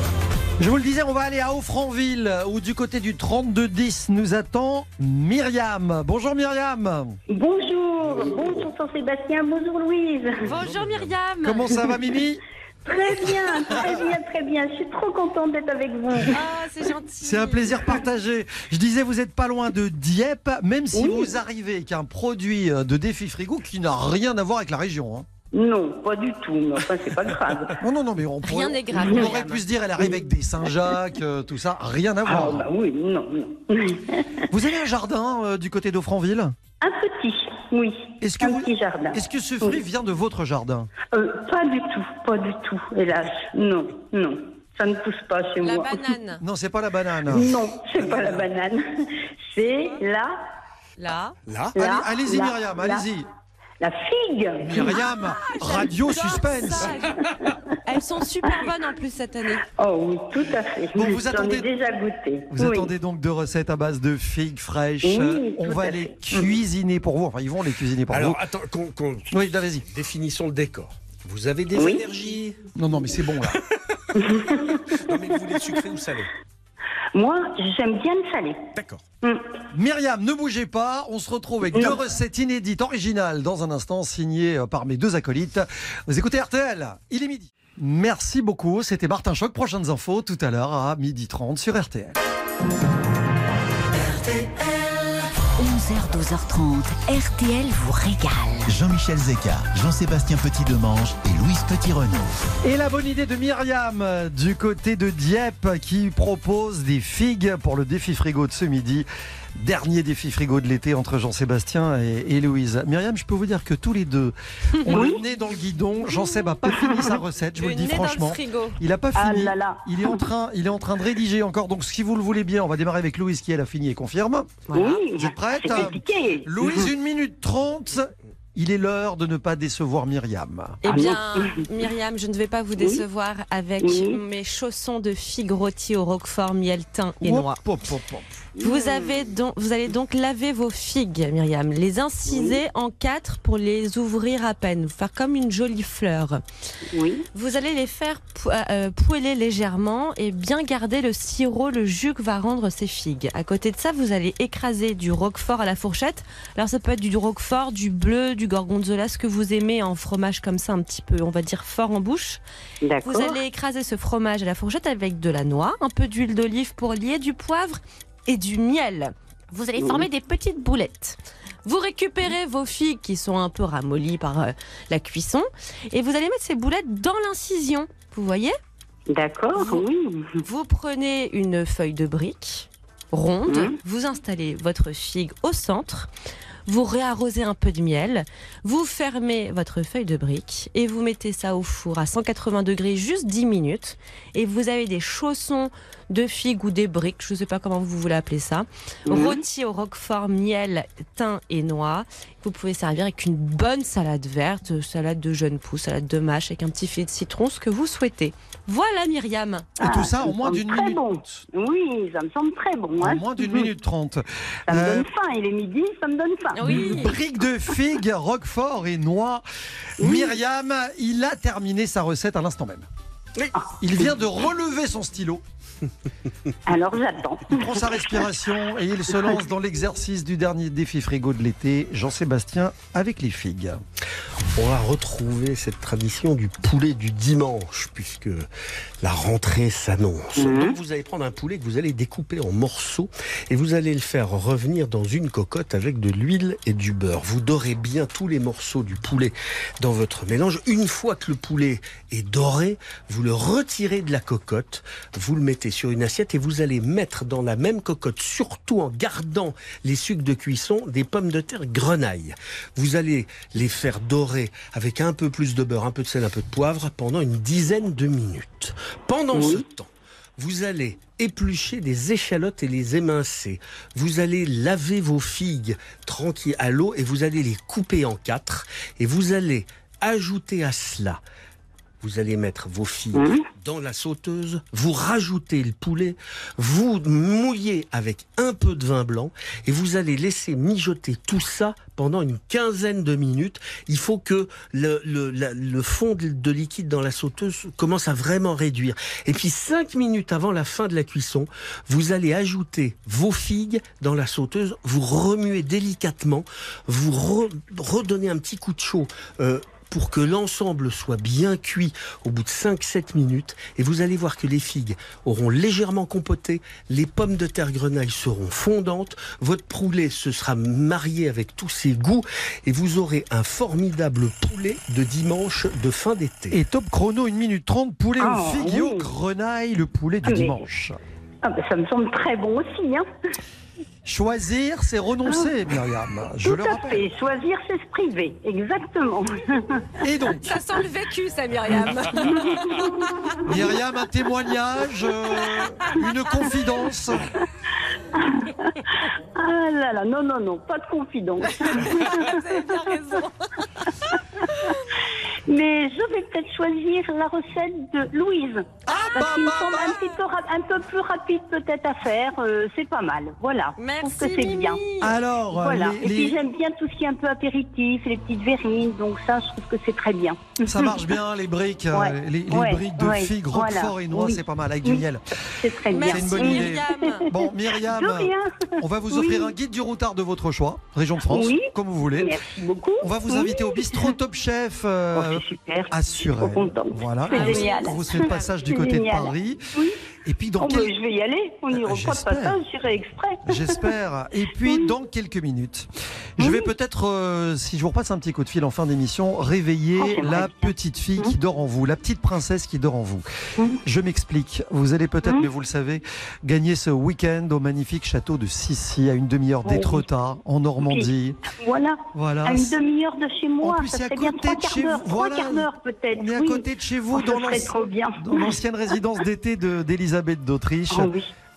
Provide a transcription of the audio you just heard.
Je vous le disais, on va aller à Offranville, où du côté du 3210 nous attend Myriam. Bonjour Myriam. Bonjour, bonjour Saint-Sébastien, bonjour Louise. Bonjour Myriam. Comment ça va Mimi Très bien, très bien, très bien. Je suis trop contente d'être avec vous. Ah, c'est gentil. C'est un plaisir partagé. Je disais, vous n'êtes pas loin de Dieppe, même si Oui. vous arrivez avec un produit de défi frigo qui n'a rien à voir avec la région. hein. Non, pas du tout, mais enfin, c'est pas grave. Non, non, non, mais on pourrait- Rien n'est grave, On aurait pu se dire, elle arrive avec des Saint-Jacques, euh, tout ça, rien à Ah, voir. bah oui, non, non. Vous avez un jardin euh, du côté d'Offranville? Un petit, oui. Est-ce que un vous- petit jardin. Est-ce que ce fruit vient de votre jardin? Euh, pas du tout, pas du tout, hélas. Non, non. Ça ne pousse pas chez La moi. banane. Non, c'est pas la banane. Non, c'est pas la banane. C'est la, Là. Là la- Allez- Allez-y la- Myriam, la- allez-y. La figue. Myriam, radio J'adore suspense. Elles sont super bonnes en plus cette année. Oh oui, tout à fait. Bon, vous attendez- déjà goûté. Vous Oui. attendez donc deux recettes à base de figues fraîches. Oui, On va les fait. cuisiner pour vous. Enfin, ils vont les cuisiner pour Alors, vous. attends, qu'on, qu'on- Oui, vas-y. définissons le décor. Vous avez des Oui. allergies? Non, non, mais c'est bon là. Non, mais vous voulez sucré ou salé Moi, j'aime bien le salé. D'accord. Mm. Myriam, ne bougez pas. On se retrouve avec Non. deux recettes inédites, originales, dans un instant, signées euh, par mes deux acolytes. Vous écoutez RTL, il est midi. Merci beaucoup. C'était Martin Choc. Prochaines infos tout à l'heure à midi 30 sur RTL. 11h, 12h30, RTL vous régale. Jean-Michel Zeka, Jean-Sébastien Petit-Demange et Louise Petit-Renaud. Et la bonne idée de Myriam euh, du côté de Dieppe qui propose des figues pour le défi frigo de ce midi. Dernier défi frigo de l'été entre Jean-Sébastien et, et Louise. Myriam, je peux vous dire que tous les deux ont Oui. le nez dans le guidon. Jean-Seb n'a pas fini sa recette, je vous le Le dis le franchement. Il n'a pas Ah fini. là là. Il est en train, il est en train de rédiger encore. Donc, si vous le voulez bien, on va démarrer avec Louise qui elle a fini et confirme. Voilà. Oui, Vous êtes prête. Louise, une minute trente. Il est l'heure de ne pas décevoir Myriam. Eh bien, Myriam, je ne vais pas vous décevoir avec Oui. mes chaussons de figues rôties au roquefort, miel, thym et noix. Hop, hop, hop. Vous, avez donc, vous allez donc laver vos figues, Myriam, les inciser en quatre pour les ouvrir à peine, faire comme une jolie fleur. Oui, Vous allez les faire pou- euh, poêler légèrement et bien garder le sirop, le jus que va rendre ces figues. À côté de ça, vous allez écraser du roquefort à la fourchette. Alors ça peut être du roquefort, du bleu, du gorgonzola, ce que vous aimez en fromage comme ça, un petit peu, on va dire fort en bouche. Vous allez écraser ce fromage à la fourchette avec de la noix, un peu d'huile d'olive pour lier, du poivre et du miel. Vous allez former des petites boulettes. Vous récupérez vos figues qui sont un peu ramollies par euh, la cuisson et vous allez mettre ces boulettes dans l'incision. Vous voyez? D'accord, oui. Vous prenez une feuille de brique ronde, Mhm. vous installez votre figue au centre, vous réarrosez un peu de miel, vous fermez votre feuille de brique et vous mettez ça au four à 180 degrés juste 10 minutes et vous avez des chaussons de figues ou des briques, je ne sais pas comment vous voulez appeler ça, Mhm. rôtis au roquefort, miel, thym et noix. Vous pouvez servir avec une bonne salade verte, salade de jeunes pousses, salade de mâche avec un petit filet de citron, ce que vous souhaitez. Voilà Myriam. Et tout Ah, ça en me moins semble d'une très minute. bon. Oui, ça me semble très bon. En hein. moins d'une minute trente. Ça me Euh, donne faim, il est midi, ça me donne faim. Oui. Briques de figues, roquefort et noix. Myriam, il a terminé sa recette à l'instant même. Il vient de relever son stylo, Alors j'attends. il prend sa respiration et il se lance dans l'exercice du dernier défi frigo de l'été, Jean-Sébastien avec les figues. On va retrouver cette tradition du poulet du dimanche, puisque la rentrée s'annonce. Mhm. Donc vous allez prendre un poulet que vous allez découper en morceaux et vous allez le faire revenir dans une cocotte avec de l'huile et du beurre. Vous dorez bien tous les morceaux du poulet dans votre mélange. Une fois que le poulet est doré, vous le retirez de la cocotte, vous le mettez sur une assiette et vous allez mettre dans la même cocotte, surtout en gardant les sucres de cuisson, des pommes de terre grenaille. Vous allez les faire dorer avec un peu plus de beurre, un peu de sel, un peu de poivre pendant une dizaine de minutes. Pendant ce temps, vous allez éplucher des échalotes et les émincer. Vous allez laver vos figues tranquilles à l'eau et vous allez les couper en quatre. Et vous allez ajouter à cela vous allez mettre vos figues dans la sauteuse, vous rajoutez le poulet, vous mouillez avec un peu de vin blanc et vous allez laisser mijoter tout ça pendant une quinzaine de minutes. Il faut que le, le, la- le fond de, de liquide dans la sauteuse commence à vraiment réduire. Et puis cinq minutes avant la fin de la cuisson, vous allez ajouter vos figues dans la sauteuse, vous remuez délicatement, vous re- redonnez un petit coup de chaud. euh, pour que l'ensemble soit bien cuit au bout de 5-7 minutes et vous allez voir que les figues auront légèrement compoté, les pommes de terre grenaille seront fondantes, votre poulet se sera marié avec tous ses goûts et vous aurez un formidable poulet de dimanche de fin d'été. Et top chrono, 1 minute 30, poulet Ah, au figue et au oui. grenaille, le poulet du Ah, dimanche. Ah, ben, ça me semble très bon aussi. Hein. Choisir, c'est renoncer, Myriam. Je Tout le à rappelle. fait. Choisir, c'est se priver. Exactement. Et donc, Ça sent le vécu, ça, Myriam. Myriam, un témoignage, euh, une confidence. Ah là là, non, non, non, pas de confidence. Vous avez bien raison. Mais je vais peut-être choisir la recette de Louise. Ah, Parce bah, qu'il me bah, semble bah. un, petit peu, un peu plus rapide peut-être à faire. euh, c'est pas mal. Voilà. je trouve Merci, que c'est bien. Alors, euh, Voilà. les- Et les- puis j'aime bien tout ce qui est un peu apéritif, les petites verrines. Donc ça, je trouve que c'est très bien. ça marche bien, les briques, euh, Ouais, les, les ouais, briques de ouais, figues, voilà. roquefort et noix, Oui. c'est pas mal, avec du miel. C'est très bien. C'est une Merci, bonne idée. Myriam. Bon, Myriam, on va vous offrir Oui. un guide du routard de votre choix, région de France, Oui. comme vous voulez. Merci beaucoup. On va vous Oui. inviter au bistrot Top Chef euh, Oh, c'est super. à. Voilà. On vous- génial. On vous fait le passage du côté Paris. Oui. Et puis dans Oh, quel- je vais y aller. On n'y pas de j'espère. passage, j'irai exprès. J'espère. Et puis, dans quelques minutes, je vais peut-être, euh, si je vous repasse un petit coup de fil en fin d'émission, réveiller Oh, la bien. petite fille qui dort en vous, la petite princesse qui dort en vous. Mhm. Je m'explique. Vous allez peut-être, Mhm. mais vous le savez, gagner ce week-end au magnifique château de Sissi, à une demi-heure d'Étretat, en Normandie. Voilà. Voilà. À une demi-heure de chez moi. plus, ça à bien côté trois de chez d'heure. vous. Trois Voilà. quarts d'heure peut-être. On est à côté de chez vous, Oh, dans bien. l'ancienne résidence d'été de- d'Élisabeth d'Autriche, Oh oui.